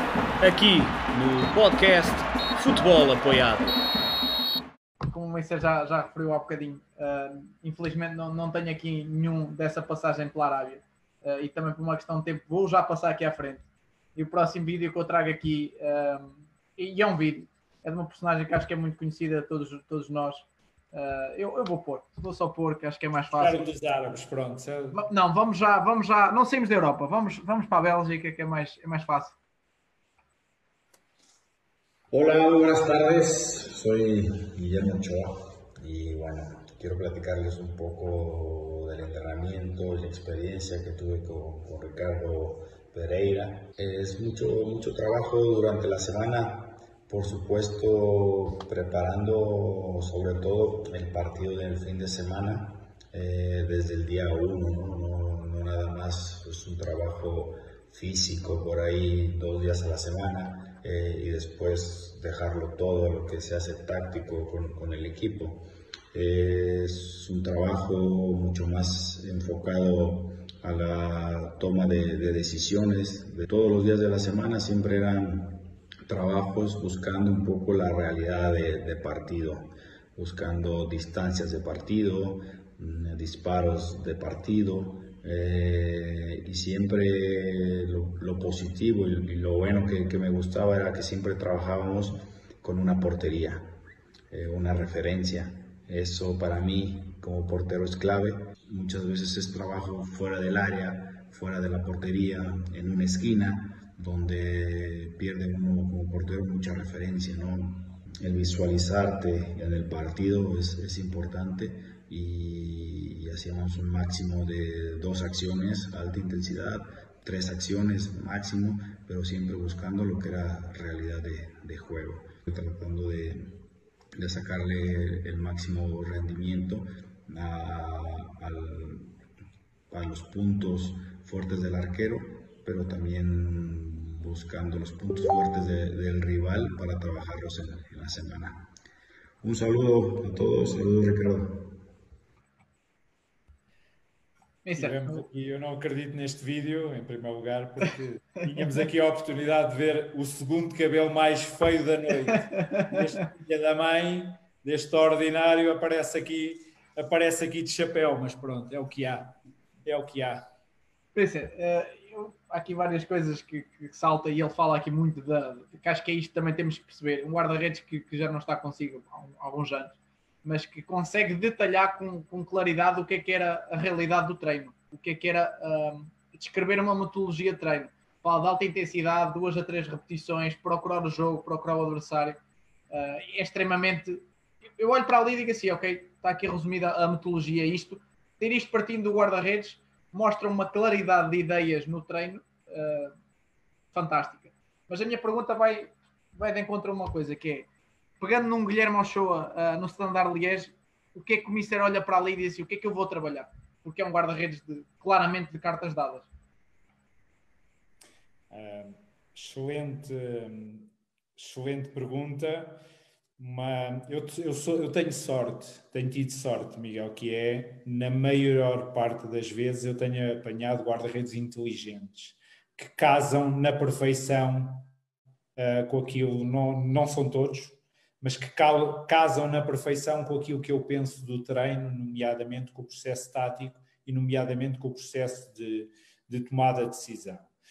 aqui no podcast Futebol Apoiado. Como o Moisés já, já referiu há bocadinho, uh, infelizmente não, não tenho aqui nenhum dessa passagem pela Arábia uh, e também por uma questão de tempo vou já passar aqui à frente. E o próximo vídeo que eu trago aqui, uh, e é um vídeo, é de uma personagem que acho que é muito conhecida de todos, todos nós, Uh, eu, eu, vou pôr, vou só pôr, que acho que é mais fácil. dos árabes, pronto. Não, vamos já, vamos já, não saímos da Europa, vamos, vamos para a Bélgica, que é mais, é mais fácil. Hola, buenas tardes, soy Guillermo Ochoa y bueno, quiero platicarles un poco del entrenamiento y la experiencia que tuve con, con Ricardo Pereira. Es mucho, mucho trabajo durante la semana por supuesto, preparando sobre todo el partido del fin de semana eh, desde el día uno, ¿no? No, nada más es un trabajo físico por ahí dos días a la semana eh, y después dejarlo todo lo que se hace táctico con, con el equipo. es un trabajo mucho más enfocado a la toma de, de decisiones. De todos los días de la semana siempre eran trabajos buscando un poco la realidad de, partido, buscando distancias de partido, mm, disparos de partido eh, y siempre lo, positivo y, lo bueno que, me gustaba era que siempre trabajábamos con una portería, eh, una referencia. Eso para mí como portero es clave. Muchas veces es trabajo fuera del área, fuera de la portería, en una esquina donde pierde uno como portero mucha referencia, ¿no? El visualizarte en el partido es, es importante y, y, hacíamos un máximo de dos acciones, alta intensidad, tres acciones máximo, pero siempre buscando lo que era realidad de, de juego, tratando de, de, sacarle el máximo rendimiento a, a los puntos fuertes del arquero, pero también buscando los puntos fuertes del rival para trabajarlos en, la semana. Un saludo a todos, saludos Ricardo. E eu não acredito neste vídeo, em primeiro lugar, porque tínhamos aqui a oportunidade de ver o segundo cabelo mais feio da noite. Este dia da mãe, deste ordinário, aparece aqui, aparece aqui de chapéu, mas pronto, é o que há. É o que há. Pensa, há aqui várias coisas que, que, salta e ele fala aqui muito da. que acho que é isto também temos que perceber. Um guarda-redes que, que, já não está consigo há, há, alguns anos, mas que consegue detalhar com, com, claridade o que é que era a realidade do treino, o que é que era um, descrever uma metodologia de treino. Fala de alta intensidade, duas a três repetições, procurar o jogo, procurar o adversário. Uh, é extremamente. Eu olho para ali e digo assim, ok, está aqui resumida a metodologia, isto. Ter isto partindo do guarda-redes mostra uma claridade de ideias no treino uh, fantástica. Mas a minha pergunta vai, vai de encontro a uma coisa que é, pegando num Guilherme Ochoa uh, no Standard Liège, o que é que o Mister olha para ali e diz assim, o que é que eu vou trabalhar? Porque é um guarda-redes de, claramente de cartas dadas. Uh, excelente, excelente pergunta. Uma, eu, eu, sou, eu tenho sorte, tenho tido sorte, Miguel, que é, na maior parte das vezes, eu tenho apanhado guarda-redes inteligentes, que casam na perfeição uh, com aquilo, não, não são todos, mas que cal, casam na perfeição com aquilo que eu penso do treino, nomeadamente com o processo tático e, nomeadamente, com o processo de, de tomada de decisão.